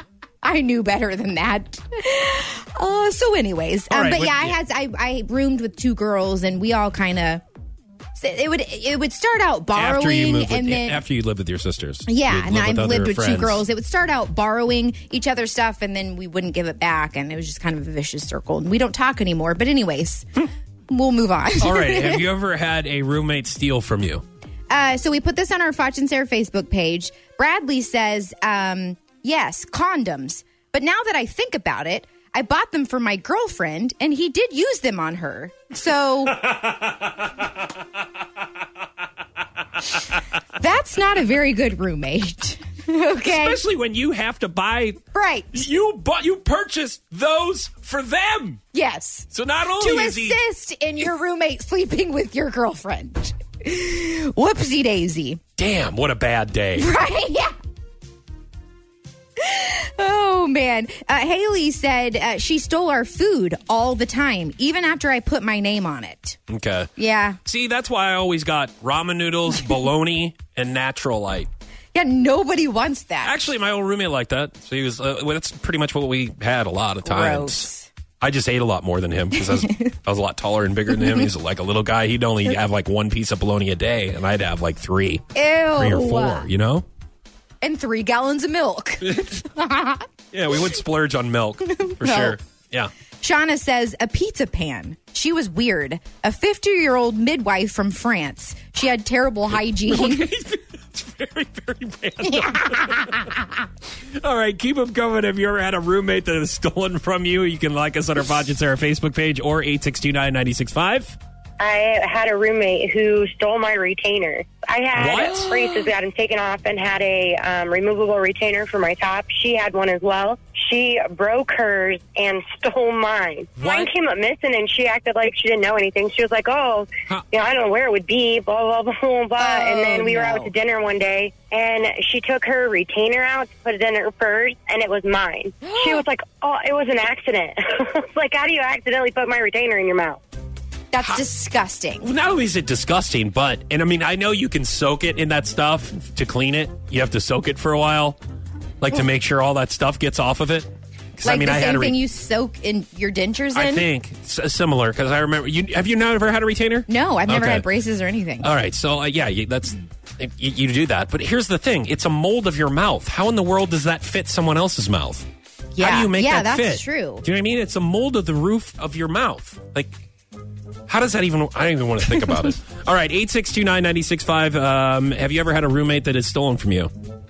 I knew better than that. Uh, so, anyways, All um, right, but what- yeah, I yeah. had I, I roomed with two girls, and we all kind of it would it would start out borrowing, after you move with, and then after you live with your sisters. yeah, You'd and live I've other lived with two friends. girls. It would start out borrowing each other's stuff, and then we wouldn't give it back, and it was just kind of a vicious circle. And we don't talk anymore. But anyways, we'll move on. Hmm. All right, have you ever had a roommate steal from you? Uh, so we put this on our Foch and Sarah Facebook page. Bradley says, um, yes, condoms. But now that I think about it, I bought them for my girlfriend, and he did use them on her. So that's not a very good roommate. okay, Especially when you have to buy right? You bought, you purchased those for them. Yes. So not only to is he assist in your roommate sleeping with your girlfriend. Whoopsie daisy. damn, what a bad day. Right? Yeah. Oh man. Uh, Haley said uh, she stole our food all the time, even after I put my name on it. Okay. Yeah. See, that's why I always got ramen noodles, bologna, and natural light. Yeah, nobody wants that. Actually, my old roommate liked that. So he was. Uh, well, that's pretty much what we had a lot of times. Gross. I just ate a lot more than him because I was, I was a lot taller and bigger than him. He's like a little guy. He'd only have like one piece of bologna a day, and I'd have like three, Ew. three or four. You know? And three gallons of milk. Yeah, we would splurge on milk for No. sure. Yeah. Shauna says a pizza pan. She was weird. A 50 year old midwife from France. She had terrible hygiene. it's very, very random. All right, keep them coming. If you ever had a roommate that is stolen from you, you can like us on our Podge and Sarah Facebook page or 8629965. I had a roommate who stole my retainer. I had What? braces that had taken off and had a um, removable retainer for my top. She had one as well. She broke hers and stole mine. Mine What? came up missing, and she acted like she didn't know anything. She was like, "Oh, Huh. you know, I don't know where it would be." Blah blah blah blah. blah. and Oh, then we were no. out to dinner one day, and she took her retainer out to put it in her purse, and it was mine. she was like, "Oh, it was an accident." I was like, how do you accidentally put my retainer in your mouth? That's disgusting. Well, not only is it disgusting, but, and I mean, I know you can soak it in that stuff to clean it. You have to soak it for a while, like to make sure all that stuff gets off of it. 'Cause, Like I mean, the I had same a re- thing you soak in your dentures in? I think s- similar because I remember. You have you never had a retainer? No, I've never Okay. had braces or anything. All right, so uh, yeah, you, that's you, you do that. But here's the thing: it's a mold of your mouth. How in the world does that fit someone else's mouth? How Yeah, do you make yeah, that that's fit? true. Do you know what I mean? It's a mold of the roof of your mouth. Like, how does that even? I don't even want to think about it. All right, eight six two nine ninety six five. Um, have you ever had a roommate that is stolen from you?